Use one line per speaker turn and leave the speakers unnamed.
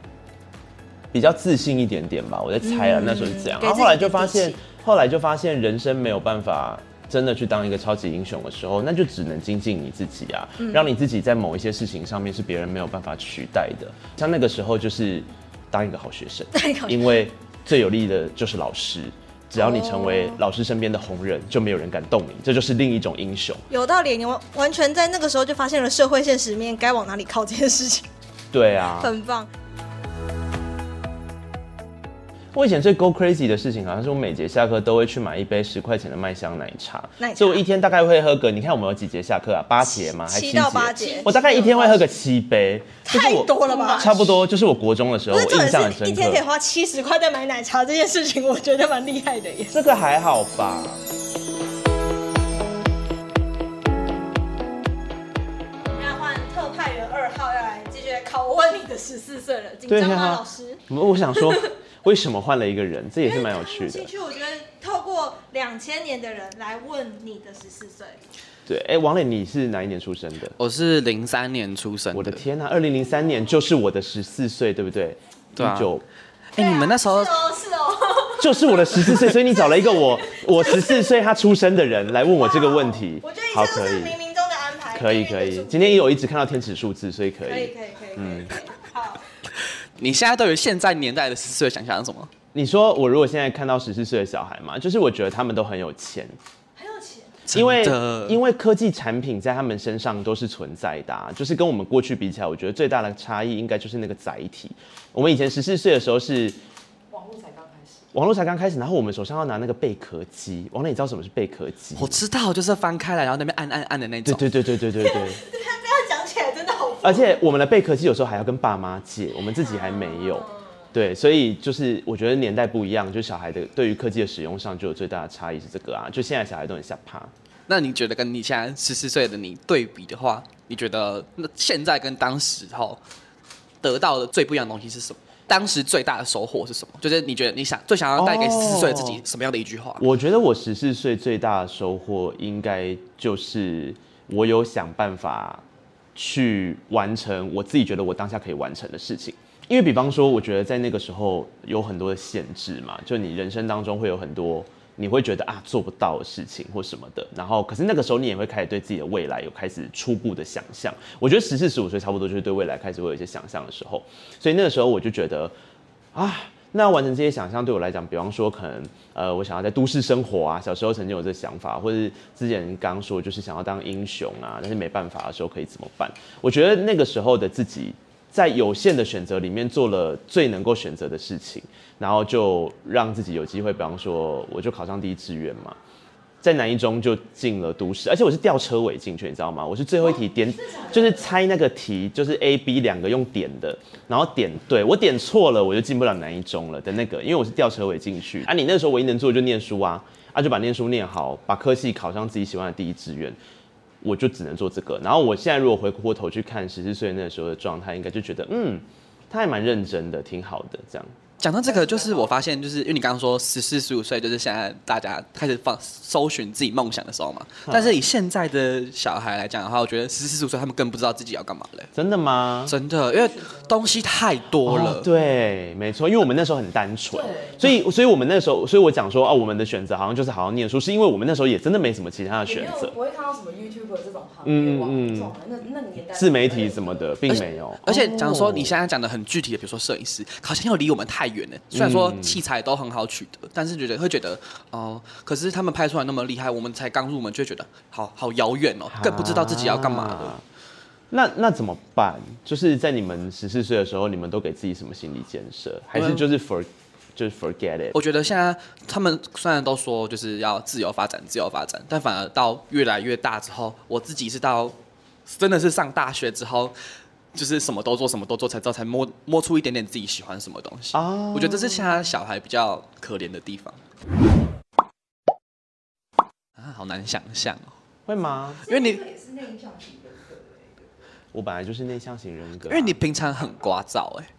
比较自信一点点吧。我在猜啊，那时候是这样。
嗯给自己
然后后来就
一点
发
底气
现，后来就发现人生没有办法真的去当一个超级英雄的时候，那就只能精进你自己啊，
嗯
让你自己在某一些事情上面是别人没有办法取代的。像那个时候就是当一个好学生
当一个好学，生
因为最有利的就是老师。只要你成为
哦
老师身边的红人，就没有人敢动你，这就是另一种英雄。
有道理，你完完全在那个时候就发现了社会现实面该往哪里靠这件事情，
对啊，
很棒。
我以前最 go crazy 的事情，好像是我每节下课都会去买一杯十块钱的麦香奶茶，
奶茶
所以我一天大概会喝个，你看我们有几节下课啊？八节吗？还
七
七
到八节
我大概一天会喝个七杯，就是
太
我
多了吧
差不多就是我国中的时候，
不
我
是重
印象
点
很
是，一
深
天可以
刻。
花七十块在买奶茶这件事情，我觉得蛮厉害的耶。
这个还好吧？
那换特派员二号要来继续来拷问你的十四岁了，紧
对
张吗，
啊
老师？
我我想说，为什么换了一个人？这也是蛮有趣的
兴。趣，我觉得透过两千年的人来问你的十四岁，
对，哎、王磊，你是哪一年出生的？
我是零三年出生
我的
的。
天呐、2二零零三年就是我的十四岁，对不对？
对啊
一九
哎、你们那时候
是哦是哦，
就是我的十四岁，所以你找了一个 我我十四岁他出生的人来问我这个问题
我觉得，
好
一切都
可
是
以，
冥冥中的安排。
可以
命运
可
的
以
祝。福
今天也有一直看到天使数字，所以可
可以
以。嗯
可以可以可以，可以好，
你现在对于现在年代的十四岁想象是什么？
你说我如果现在看到十四岁的小孩嘛，就是我觉得他们都很有钱，
很有钱。
因为
真的
因为科技产品在他们身上都是存在的、啊，就是跟我们过去比起来，我觉得最大的差异应该就是那个载体。我们以前十四岁的时候是网络才刚开始，然后我们手上要拿那个贝壳机。王磊，你知道什么是贝壳机？
我知道，就是翻开来，然后那边按按按的那
对
种。
对对对对对对。
对他这样讲起来真的好，
而且我们的贝壳机有时候还要跟爸妈借，我们自己还没有。
哦
对，所以就是我觉得年代不一样，就小孩的对于科技的使用上就有最大的差异是这个啊，就现在小孩都很吓怕。
那你觉得跟你现在十四岁的你对比的话，你觉得那现在跟当时候得到的最不一样的东西是什么？当时最大的收获是什么？就是你觉得你想最想要带给十四岁的自己
哦
什么样的一句话？
我觉得我十四岁最大的收获应该就是我有想办法去完成我自己觉得我当下可以完成的事情。因为比方说，我觉得在那个时候有很多的限制嘛，就你人生当中会有很多你会觉得啊做不到的事情或什么的。然后，可是那个时候你也会开始对自己的未来有开始初步的想象。我觉得十四十五岁差不多就是对未来开始会有一些想象的时候，所以那个时候我就觉得啊，那完成这些想象对我来讲，比方说可能呃，我想要在都市生活啊，小时候曾经有这想法，或是之前刚说就是想要当英雄啊，但是没办法的时候可以怎么办？我觉得那个时候的自己。在有限的选择里面做了最能够选择的事情，然后就让自己有机会，比方说我就考上第一志愿嘛，在南一中就进了都市，而且我是吊车尾进去，你知道吗？我是最后一题点，就是猜那个题，就是 A、B 两个用点的，然后点对，我点错了，我就进不了南一中了的那个，因为我是吊车尾进去。啊，你那时候唯一能做的就念书啊，啊就把念书念好，把科系考上自己喜欢的第一志愿。我就只能做这个，然后我现在如果回过头去看十四岁那时候的状态，应该就觉得，嗯，他还蛮认真的，挺好的，这样。
讲到这个，就是我发现，就是因为你刚刚说十四、十五岁，就是现在大家开始放搜寻自己梦想的时候嘛。
嗯
但是以现在的小孩来讲的话，我觉得十四、十五岁他们更不知道自己要干嘛嘞。
真的吗？
真的，因为东西太多了。
哦对，没错，因为我们那时候很单纯，所以所以我们那时候，所以我讲说哦，我们的选择好像就是好好念书，是因为我们那时候也真的没什么其他的
也没
选
有
择，
不会看到什么 YouTube 这种行
嗯
业
嗯
网
嗯
红这种的，那那年代
自媒体什么的并没有。
而且讲说你现在讲的很具体的，比如说摄影师，好像又离我们太远了。虽然
嗯
说器材都很好取得，但是觉得会觉得哦、可是他们拍出来那么厉害，我们才刚入门就会觉得好好遥远哦，更不知道自己要干嘛了。
啊那那怎么办？就是在你们十四岁的时候，你们都给自己什么心理建设？还是就是 for 就是 forget it？
嗯我觉得现在他们虽然都说就是要自由发展，自由发展，但反而到越来越大之后，我自己是到真的是上大学之后，就是什么都做，什么都做，才知道才摸摸出一点点自己喜欢什么东西。
啊
我觉得这是现在小孩比较可怜的地方。啊，好难想象哦，
会吗？
因为你
也是内向型的，
我本来就是内向型人格啊、
因为你平常很聒噪哎、